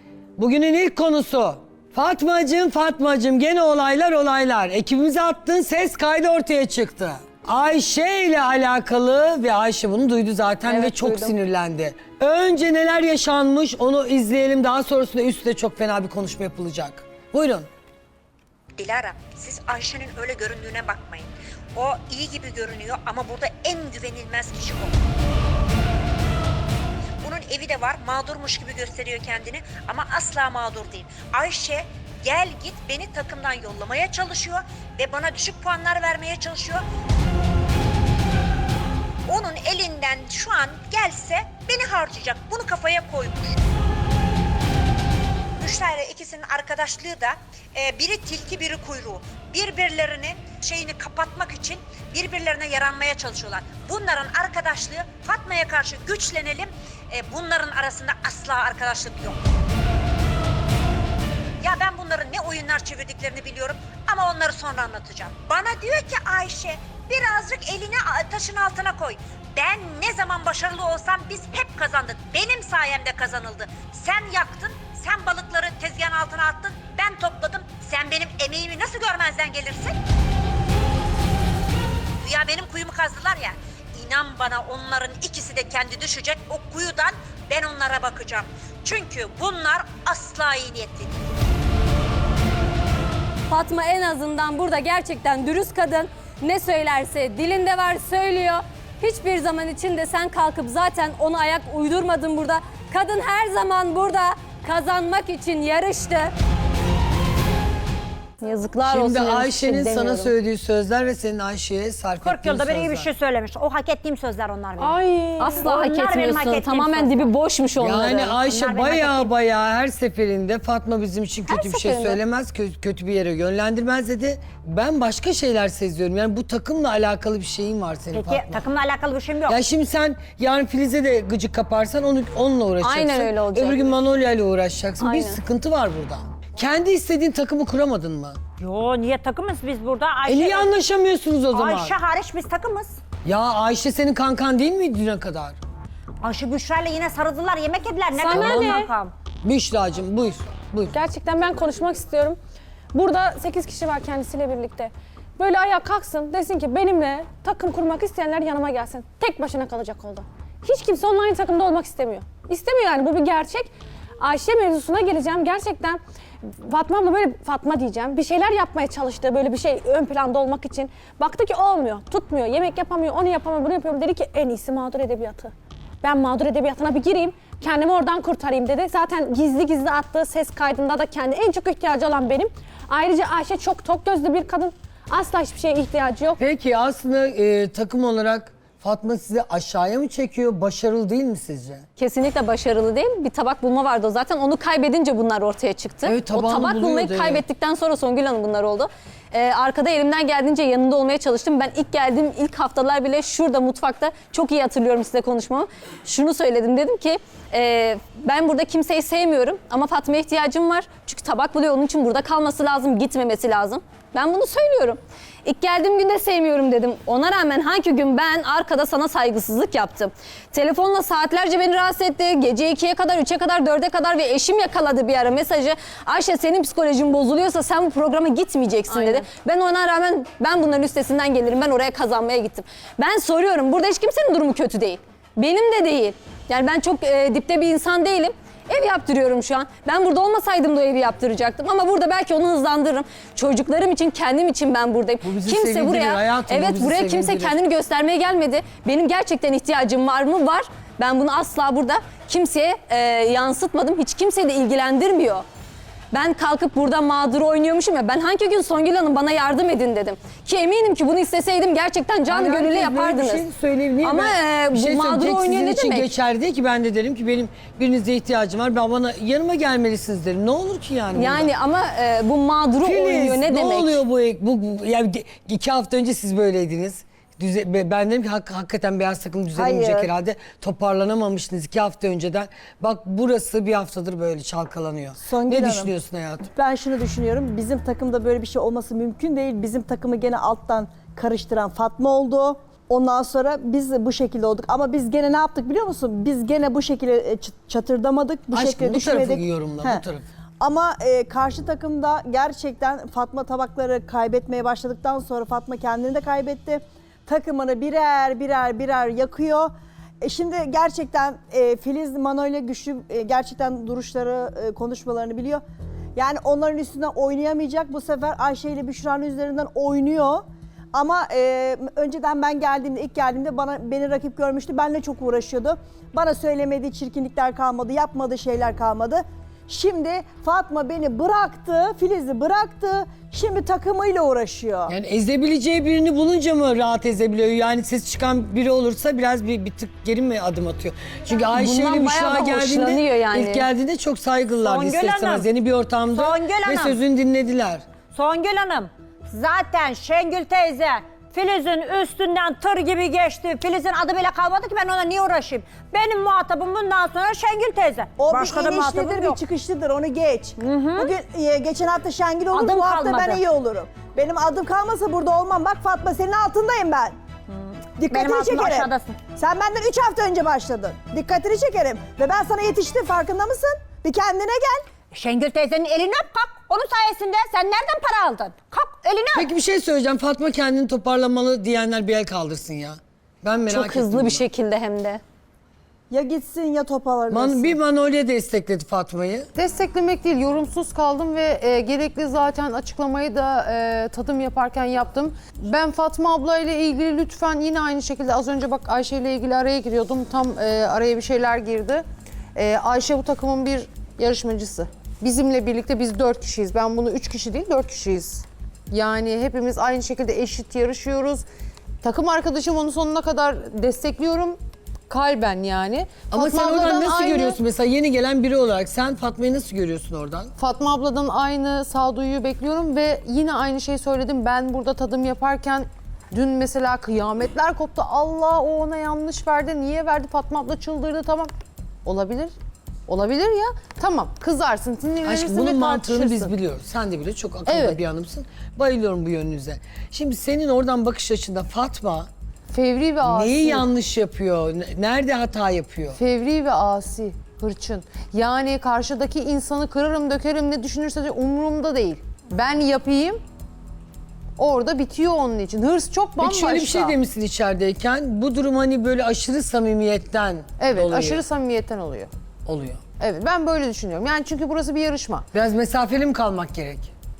bugünün ilk konusu Fatmacığım Fatmacığım gene olaylar olaylar. Ekibimize attığın ses kaydı ortaya çıktı. Ayşe ile alakalı ve Ayşe bunu duydu zaten Evet, ve çok duydum. sinirlendi. Önce neler yaşanmış onu izleyelim daha sonrasında üstte çok fena bir konuşma yapılacak. Buyurun. Dilara siz Ayşe'nin öyle göründüğüne bakmayın. O iyi gibi görünüyor ama burada en güvenilmez kişi o. Bunun evi de var mağdurmuş gibi gösteriyor kendini ama asla mağdur değil. Ayşe gel git beni takımdan yollamaya çalışıyor ve bana düşük puanlar vermeye çalışıyor. Onun elinden şu an gelse beni harcayacak. Bunu kafaya koymuş. Müşra ile ikisinin arkadaşlığı da e, biri tilki biri kuyruğu. Birbirlerini şeyini kapatmak için birbirlerine yaranmaya çalışıyorlar. Bunların arkadaşlığı Fatma'ya karşı güçlenelim. E, bunların arasında asla arkadaşlık yok. Ya ben bunların ne oyunlar çevirdiklerini biliyorum ama onları sonra anlatacağım. Bana diyor ki Ayşe birazcık elini taşın altına koy. Ben ne zaman başarılı olsam biz hep kazandık. Benim sayemde kazanıldı. Sen yaktın, sen balıkları altına attın, ben topladım. Sen benim emeğimi nasıl görmezden gelirsin? Ya benim kuyumu kazdılar ya. İnan bana onların ikisi de kendi düşecek o kuyudan ben onlara bakacağım. Çünkü bunlar asla iyi niyetli değil. Fatma en azından burada gerçekten dürüst kadın. Ne söylerse dilinde var söylüyor. Hiçbir zaman içinde sen kalkıp zaten ona ayak uydurmadın burada. Kadın her zaman burada kazanmak için yarıştı. Yazıklar Şimdi olsun. demiş, Ayşe'nin şimdi sana demiyorum. söylediği sözler ve senin Ayşe'ye sarf 40 ettiğin yılda bir iyi bir sözler. şey söylemiş. O hak ettiğim sözler onlar benim. Ay. Asla Onlar hak benim hak etmiyorsun. ettiğim Tamamen sözler. dibi boşmuş onların. Yani Ayşe benim hak baya baya her seferinde Fatma bizim için kötü bir şey seferinde. söylemez, kö- kötü bir yere yönlendirmez dedi. Ben başka şeyler seziyorum. Yani bu takımla alakalı bir şeyin var senin Peki Fatma. takımla alakalı bir şeyim yok. Ya şimdi sen yarın Filiz'e de gıcık kaparsan onu onunla uğraşacaksın. Aynen öyle olacak. Öbür gün Manolya ile uğraşacaksın. Aynen. Bir sıkıntı var burada. Kendi istediğin takımı kuramadın mı? Yo niye takımız biz burada? E Ayşe, niye anlaşamıyorsunuz o zaman? Ayşe hariç biz takımız. Ya Ayşe senin kankan değil miydi düne kadar? Ayşe Büşra ile yine sarıldılar yemek yediler. Ne Sana kadar ne? kankam. Büşra'cığım buyur. Buyur. Gerçekten ben konuşmak istiyorum. Burada 8 kişi var kendisiyle birlikte. Böyle ayağa kalksın desin ki benimle takım kurmak isteyenler yanıma gelsin. Tek başına kalacak oldu. Hiç kimse onunla aynı takımda olmak istemiyor. İstemiyor yani bu bir gerçek. Ayşe mevzusuna geleceğim. Gerçekten Fatma abla böyle Fatma diyeceğim. Bir şeyler yapmaya çalıştı böyle bir şey ön planda olmak için. Baktı ki olmuyor, tutmuyor, yemek yapamıyor, onu yapamıyor, bunu yapıyorum. Dedi ki en iyisi mağdur edebiyatı. Ben mağdur edebiyatına bir gireyim, kendimi oradan kurtarayım dedi. Zaten gizli gizli attığı ses kaydında da kendi en çok ihtiyacı olan benim. Ayrıca Ayşe çok tok gözlü bir kadın. Asla hiçbir şeye ihtiyacı yok. Peki aslında e, takım olarak Fatma sizi aşağıya mı çekiyor? Başarılı değil mi sizce? Kesinlikle başarılı değil. Bir tabak bulma vardı o zaten. Onu kaybedince bunlar ortaya çıktı. Evet, o tabağını tabak bulmayı evet. kaybettikten sonra Songül Hanım bunlar oldu. Ee, arkada elimden geldiğince yanında olmaya çalıştım. Ben ilk geldiğim ilk haftalar bile şurada mutfakta çok iyi hatırlıyorum size konuşmamı. Şunu söyledim dedim ki e, ben burada kimseyi sevmiyorum ama Fatma'ya ihtiyacım var. Çünkü tabak buluyor onun için burada kalması lazım, gitmemesi lazım. Ben bunu söylüyorum. İlk geldiğim günde sevmiyorum dedim. Ona rağmen hangi gün ben arkada sana saygısızlık yaptım. Telefonla saatlerce beni rahatsız etti. Gece 2'ye kadar, 3'e kadar, 4'e kadar ve eşim yakaladı bir ara mesajı. Ayşe senin psikolojin bozuluyorsa sen bu programa gitmeyeceksin dedi. Ben ona rağmen ben bunların üstesinden gelirim. Ben oraya kazanmaya gittim. Ben soruyorum burada hiç kimsenin durumu kötü değil. Benim de değil. Yani ben çok e, dipte bir insan değilim. Ev yaptırıyorum şu an. Ben burada olmasaydım da evi yaptıracaktım ama burada belki onu hızlandırırım. Çocuklarım için, kendim için ben buradayım. Bu bizi kimse sevindirir buraya hayatım, bu Evet bizi buraya kimse sevindirir. kendini göstermeye gelmedi. Benim gerçekten ihtiyacım var mı? Var. Ben bunu asla burada kimseye e, yansıtmadım. Hiç kimseyi de ilgilendirmiyor. Ben kalkıp burada mağdur oynuyormuşum ya. Ben hangi gün Songül Hanım bana yardım edin dedim. Ki eminim ki bunu isteseydim gerçekten canı Herkes gönüllü böyle yapardınız. Bir şey söyleyeyim değil Ama mi? e, bu şey mağdur söyleyecek, oynuyor sizin ne için demek? geçerli değil ki ben de derim ki benim birinize ihtiyacım var. Ben bana yanıma gelmelisiniz derim. Ne olur ki yani? bunda? Yani ama e, bu mağduru Filiz, oynuyor ne, ne demek? oluyor bu, bu, bu yani ge- iki hafta önce siz böyleydiniz. Düze, be- ben dedim ki hak- hakikaten beyaz takım düzelemeyecek Hayır. herhalde. Toparlanamamışsınız iki hafta önceden. Bak burası bir haftadır böyle çalkalanıyor. Songül ne Hanım. düşünüyorsun hayatım? Ben şunu düşünüyorum. Bizim takımda böyle bir şey olması mümkün değil. Bizim takımı gene alttan karıştıran Fatma oldu. Ondan sonra biz bu şekilde olduk. Ama biz gene ne yaptık biliyor musun? Biz gene bu şekilde e, çatırdamadık. Bu Aşkım, şekilde bu tarafı düşmedik. yorumla, bu tarafı. Ama e, karşı takımda gerçekten Fatma tabakları kaybetmeye başladıktan sonra Fatma kendini de kaybetti. Takımını birer birer birer yakıyor. E şimdi gerçekten e, Filiz Mano güçlü e, gerçekten duruşları, e, konuşmalarını biliyor. Yani onların üstünden oynayamayacak. Bu sefer Ayşe ile Büşra'nın üzerinden oynuyor. Ama e, önceden ben geldiğimde, ilk geldiğimde bana beni rakip görmüştü. Benle çok uğraşıyordu. Bana söylemediği çirkinlikler kalmadı, yapmadığı şeyler kalmadı. Şimdi Fatma beni bıraktı, Filiz'i bıraktı. Şimdi takımıyla uğraşıyor. Yani ezebileceği birini bulunca mı rahat ezebiliyor? Yani ses çıkan biri olursa biraz bir, bir tık geri mi adım atıyor? Çünkü Ayşe Bundan ile bayağı Büşra da geldiğinde, hoşlanıyor yani. ilk geldiğinde çok saygılılardı Songül ister istemez. Hanım. Yeni bir ortamda Songül ve Hanım. sözünü dinlediler. Songül Hanım zaten Şengül teyze Filiz'in üstünden tır gibi geçti. Filiz'in adı bile kalmadı ki ben ona niye uğraşayım? Benim muhatabım bundan sonra Şengül teyze. O Başka bir da inişlidir, muhatabım bir yok. çıkışlıdır. Onu geç. Bugün e, geçen hafta Şengül olur, Adım bu hafta kalmadı. ben iyi olurum. Benim adım kalmasa burada olmam. Bak Fatma senin altındayım ben. Dikkatini Benim altımda çekerim. aşağıdasın. Sen benden 3 hafta önce başladın. Dikkatini çekerim. Ve ben sana yetiştim farkında mısın? Bir kendine gel. Şengül teyzenin elini öp kalk. Onun sayesinde sen nereden para aldın? Kalk elini öp. Peki bir şey söyleyeceğim. Fatma kendini toparlamalı diyenler bir el kaldırsın ya. Ben merak Çok ettim hızlı bunu. bir şekilde hem de. Ya gitsin ya toparlasın. Man, bir Manolya destekledi Fatma'yı. Desteklemek değil, yorumsuz kaldım ve e, gerekli zaten açıklamayı da e, tadım yaparken yaptım. Ben Fatma abla ile ilgili lütfen yine aynı şekilde az önce bak Ayşe ile ilgili araya giriyordum. Tam e, araya bir şeyler girdi. E, Ayşe bu takımın bir yarışmacısı. Bizimle birlikte biz dört kişiyiz. Ben bunu üç kişi değil dört kişiyiz. Yani hepimiz aynı şekilde eşit yarışıyoruz. Takım arkadaşım onu sonuna kadar destekliyorum. Kalben yani. Ama Fatma sen oradan abladan nasıl aynı- görüyorsun? Mesela yeni gelen biri olarak sen Fatma'yı nasıl görüyorsun oradan? Fatma abladan aynı sağduyuyu bekliyorum ve yine aynı şeyi söyledim. Ben burada tadım yaparken dün mesela kıyametler koptu. Allah o ona yanlış verdi. Niye verdi? Fatma abla çıldırdı tamam. Olabilir. Olabilir ya. Tamam kızarsın, sinirlenirsin Aşkım ve bunun mantığını biz biliyoruz. Sen de bile çok akıllı Evet. bir hanımsın. Bayılıyorum bu yönünüze. Şimdi senin oradan bakış açında Fatma Fevri ve asi. neyi yanlış yapıyor? Ne- Nerede hata yapıyor? Fevri ve asi. Hırçın. Yani karşıdaki insanı kırarım dökerim ne düşünürse de umurumda değil. Ben yapayım. Orada bitiyor onun için. Hırs çok Peki bambaşka. şöyle bir şey demişsin içerideyken. Bu durum hani böyle aşırı samimiyetten Evet dolayı aşırı samimiyetten oluyor. Oluyor. Evet ben böyle düşünüyorum. Yani çünkü burası bir yarışma. Biraz mesafeli mi kalmak gerek?